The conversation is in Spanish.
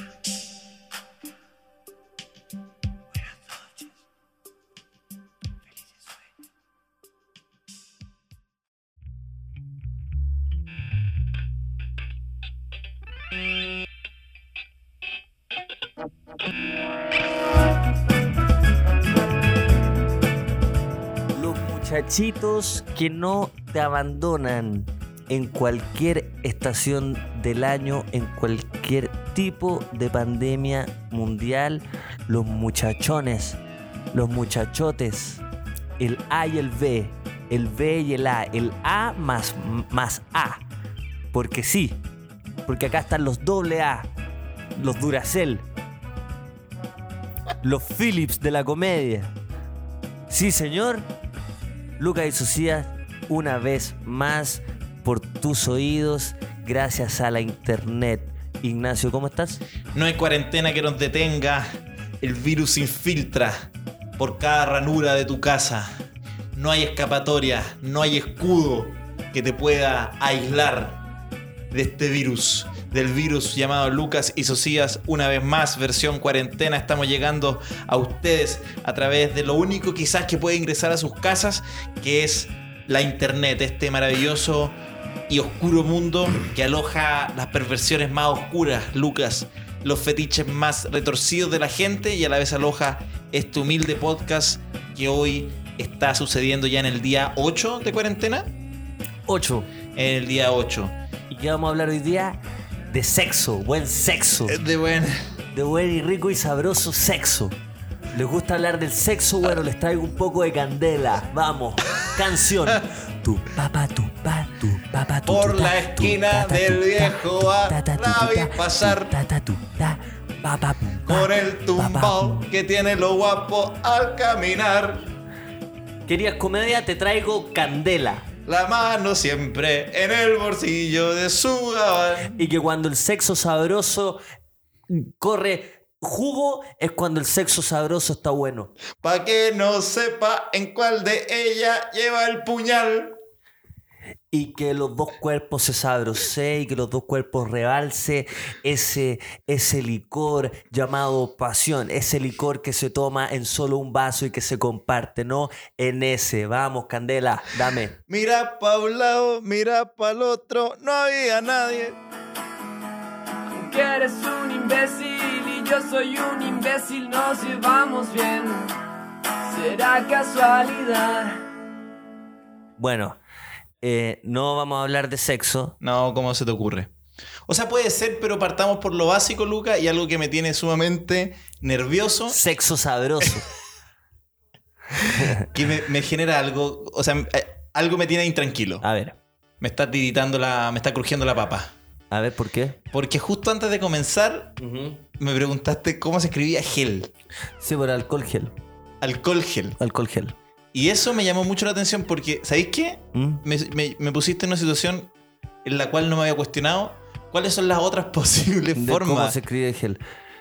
Los muchachitos que no te abandonan en cualquier estación del año, en cualquier tipo de pandemia mundial, los muchachones, los muchachotes, el A y el B, el B y el A, el A más, más A, porque sí, porque acá están los doble A, los Duracel, los Philips de la comedia. Sí, señor. Lucas y Socias, una vez más por tus oídos, gracias a la internet. Ignacio, ¿cómo estás? No hay cuarentena que nos detenga. El virus se infiltra por cada ranura de tu casa. No hay escapatoria, no hay escudo que te pueda aislar de este virus. Del virus llamado Lucas y Socias, una vez más, versión cuarentena. Estamos llegando a ustedes a través de lo único quizás que puede ingresar a sus casas, que es la internet, este maravilloso y oscuro mundo que aloja las perversiones más oscuras, Lucas, los fetiches más retorcidos de la gente y a la vez aloja este humilde podcast que hoy está sucediendo ya en el día 8 de cuarentena. 8. En el día 8. ¿Y qué vamos a hablar hoy día? De sexo, buen sexo. Eh, De buen. De buen y rico y sabroso sexo. ¿Les gusta hablar del sexo? Bueno, les traigo un poco de candela. Vamos, canción. Tu papá, tu papá, tu papá, tu Por tu, la ta, tu, esquina ta, ta, del tu, ta, viejo tu, ta, ta, tu, Arnavi ta, tu, pasar. ta, ta, tu, ta, pa, pa, pum, pa, Con el pa, pa, tumbao pum. que tiene lo guapo al caminar. Querías comedia, te traigo candela. La mano siempre en el bolsillo de su gabán. Y que cuando el sexo sabroso corre jugo, es cuando el sexo sabroso está bueno. Pa' que no sepa en cuál de ella lleva el puñal. y que los dos cuerpos se sabroseen y que los dos cuerpos realce ese, ese licor llamado pasión, ese licor que se toma en solo un vaso y que se comparte, ¿no? En ese, vamos, Candela, dame. Mira pa' un lado, mira pa' el otro, no había nadie. Que eres un imbécil y yo soy un imbécil, nos llevamos bien. Será casualidad. Bueno, eh, no vamos a hablar de sexo. No, ¿cómo se te ocurre? O sea, puede ser, pero partamos por lo básico, Luca, y algo que me tiene sumamente nervioso, Sexo sabroso. que me, me genera algo, o sea, eh, algo me tiene intranquilo. A ver, Me está tiritando la, me está crujiendo la papa. a ver por qué. Porque justo antes de comenzar, me preguntaste cómo se escribía gel, Sí, por alcohol gel. alcohol gel. Alcohol gel. Y eso me llamó mucho la atención porque, ¿sabéis qué? ¿Mm? me, me- me pusiste en una situación en la cual no me había cuestionado cuáles son las otras de posibles cómo formas. se escribe gel.